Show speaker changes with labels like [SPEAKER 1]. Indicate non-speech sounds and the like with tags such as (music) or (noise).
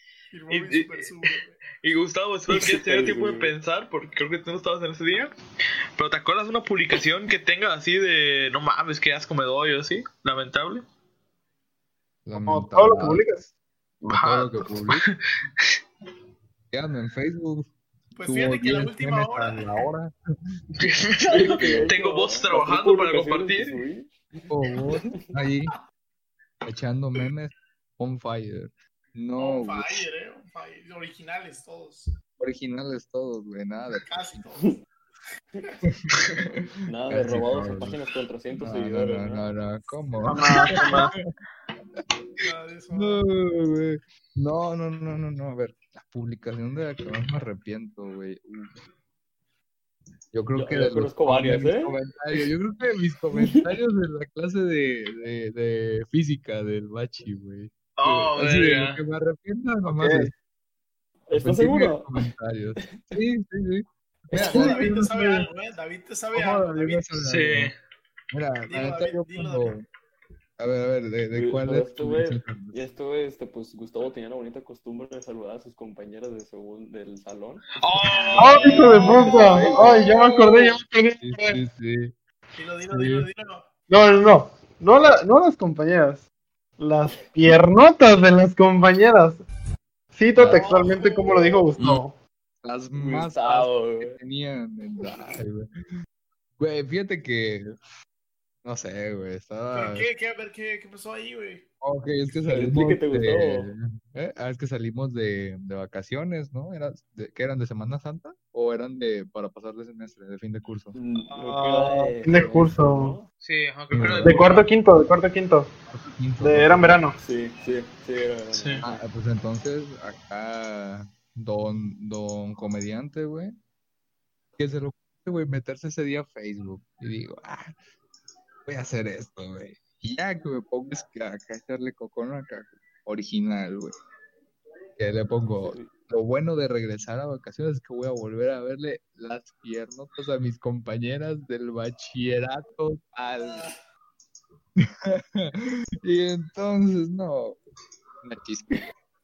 [SPEAKER 1] Firmó
[SPEAKER 2] Y-
[SPEAKER 1] mi
[SPEAKER 2] y-
[SPEAKER 1] super sub, güey.
[SPEAKER 2] Y
[SPEAKER 3] (laughs)
[SPEAKER 2] Gustavo, espero que hayas tenido tiempo de pensar, porque creo que tú no estabas en ese día. Pero ¿te acuerdas de una publicación que tenga así de no mames, qué asco me doy o así? Lamentable.
[SPEAKER 3] Como todo lo que
[SPEAKER 4] Lamentable.
[SPEAKER 3] publicas.
[SPEAKER 4] Todo lo que publico. Síganme en Facebook.
[SPEAKER 1] Pues
[SPEAKER 4] Subo
[SPEAKER 1] fíjate que la
[SPEAKER 4] 10
[SPEAKER 1] última
[SPEAKER 4] memes
[SPEAKER 1] hora.
[SPEAKER 4] a la hora. (laughs)
[SPEAKER 2] Tengo voz
[SPEAKER 5] voz
[SPEAKER 2] trabajando para compartir.
[SPEAKER 4] Por favor, ahí. Echando memes. On fire. No,
[SPEAKER 1] On
[SPEAKER 4] güey.
[SPEAKER 1] fire, eh. on fire. Originales todos.
[SPEAKER 4] Originales todos, güey. Nada de
[SPEAKER 1] Casi todos.
[SPEAKER 5] Nada de
[SPEAKER 4] Casi
[SPEAKER 5] robados a
[SPEAKER 4] todos.
[SPEAKER 5] páginas con 300
[SPEAKER 4] No, no,
[SPEAKER 5] seguidores.
[SPEAKER 4] no,
[SPEAKER 5] ¿no?
[SPEAKER 4] no, no, ¿cómo?
[SPEAKER 2] (laughs)
[SPEAKER 1] Nada de eso.
[SPEAKER 4] No, güey. No, no, no, no, no. A ver, la publicación de la que más me arrepiento, güey. Uf. Yo creo
[SPEAKER 5] Yo-
[SPEAKER 4] que
[SPEAKER 5] yo
[SPEAKER 4] de los
[SPEAKER 5] conozco varias,
[SPEAKER 4] de mis
[SPEAKER 5] ¿eh?
[SPEAKER 4] comentarios, yo creo que de mis comentarios de la clase de, de, de física del bachi, güey.
[SPEAKER 2] Oh,
[SPEAKER 4] Así de
[SPEAKER 2] verga.
[SPEAKER 4] lo que me arrepiento nomás
[SPEAKER 5] Ok.
[SPEAKER 4] es
[SPEAKER 5] ¿Estás
[SPEAKER 4] arrepentirme de
[SPEAKER 5] seguro?
[SPEAKER 4] comentarios. Sí, sí, sí.
[SPEAKER 1] Es
[SPEAKER 4] Mira,
[SPEAKER 1] que
[SPEAKER 4] la
[SPEAKER 1] David
[SPEAKER 4] neta,
[SPEAKER 1] te sabe
[SPEAKER 4] yo-
[SPEAKER 1] algo, eh. David te sabe
[SPEAKER 4] Ojo,
[SPEAKER 1] algo.
[SPEAKER 4] David,
[SPEAKER 1] David.
[SPEAKER 4] no sabe algo.
[SPEAKER 2] Sí.
[SPEAKER 4] Mira, la
[SPEAKER 1] Dilo,
[SPEAKER 4] neta,
[SPEAKER 1] David,
[SPEAKER 4] yo
[SPEAKER 1] dilo,
[SPEAKER 4] cuando-
[SPEAKER 1] David.
[SPEAKER 4] A ver, a ver, ¿de, de
[SPEAKER 5] Yo-
[SPEAKER 4] cuál
[SPEAKER 5] yo
[SPEAKER 4] es?
[SPEAKER 5] estuve- Y esto, este, pues Gustavo tenía la bonita costumbre de saludar a sus compañeras de segun- del salón.
[SPEAKER 2] Oh,
[SPEAKER 3] ¡Ay, hijo de puta! ¡Ay, ya me acordé, ya me
[SPEAKER 4] Sí,
[SPEAKER 3] acordé!
[SPEAKER 4] sí, sí.
[SPEAKER 1] Dilo, dilo, dilo, dilo.
[SPEAKER 3] No, no, no. No, la- no las compañeras. Las piernotas de las compañeras. Cito textualmente como lo dijo Gustavo.
[SPEAKER 4] Las más
[SPEAKER 5] Gustavo,
[SPEAKER 4] que
[SPEAKER 5] güey.
[SPEAKER 4] tenían. en- Ay, güey. Güey, fíjate que. No sé, güey.
[SPEAKER 1] ¿Pero
[SPEAKER 4] Estaba.
[SPEAKER 1] qué, qué, a ver, qué, qué pasó ahí, güey?
[SPEAKER 4] Ok, es que
[SPEAKER 5] Pero
[SPEAKER 4] salimos.
[SPEAKER 5] di que te
[SPEAKER 4] de... ¿Eh? Ah, es que salimos de, de vacaciones, ¿no? Era, de, ¿Qué eran de Semana Santa? ¿O eran de para pasar de semestre, de fin de curso? Ah,
[SPEAKER 5] Lo que era
[SPEAKER 3] fin de curso.
[SPEAKER 5] ¿no?
[SPEAKER 2] Sí, ajá, creo que era
[SPEAKER 3] De cuarto a quinto, de cuarto a quinto.
[SPEAKER 4] Quinto,
[SPEAKER 3] De,
[SPEAKER 4] ¿no?
[SPEAKER 3] eran verano.
[SPEAKER 5] Sí, sí, sí. era-
[SPEAKER 4] (laughs)
[SPEAKER 2] Sí.
[SPEAKER 4] Ah, pues entonces, acá, don, don comediante, güey, que se lo ocurre, güey, meterse ese día a Facebook. Y digo, ah, voy a hacer esto, güey. Y ya que me pongo es que acá echarle cocón acá, original, güey. Que le pongo, lo bueno de regresar a vacaciones es que voy a volver a verle las piernas a mis compañeras del bachillerato tal. (laughs) y entonces, no, una chispa.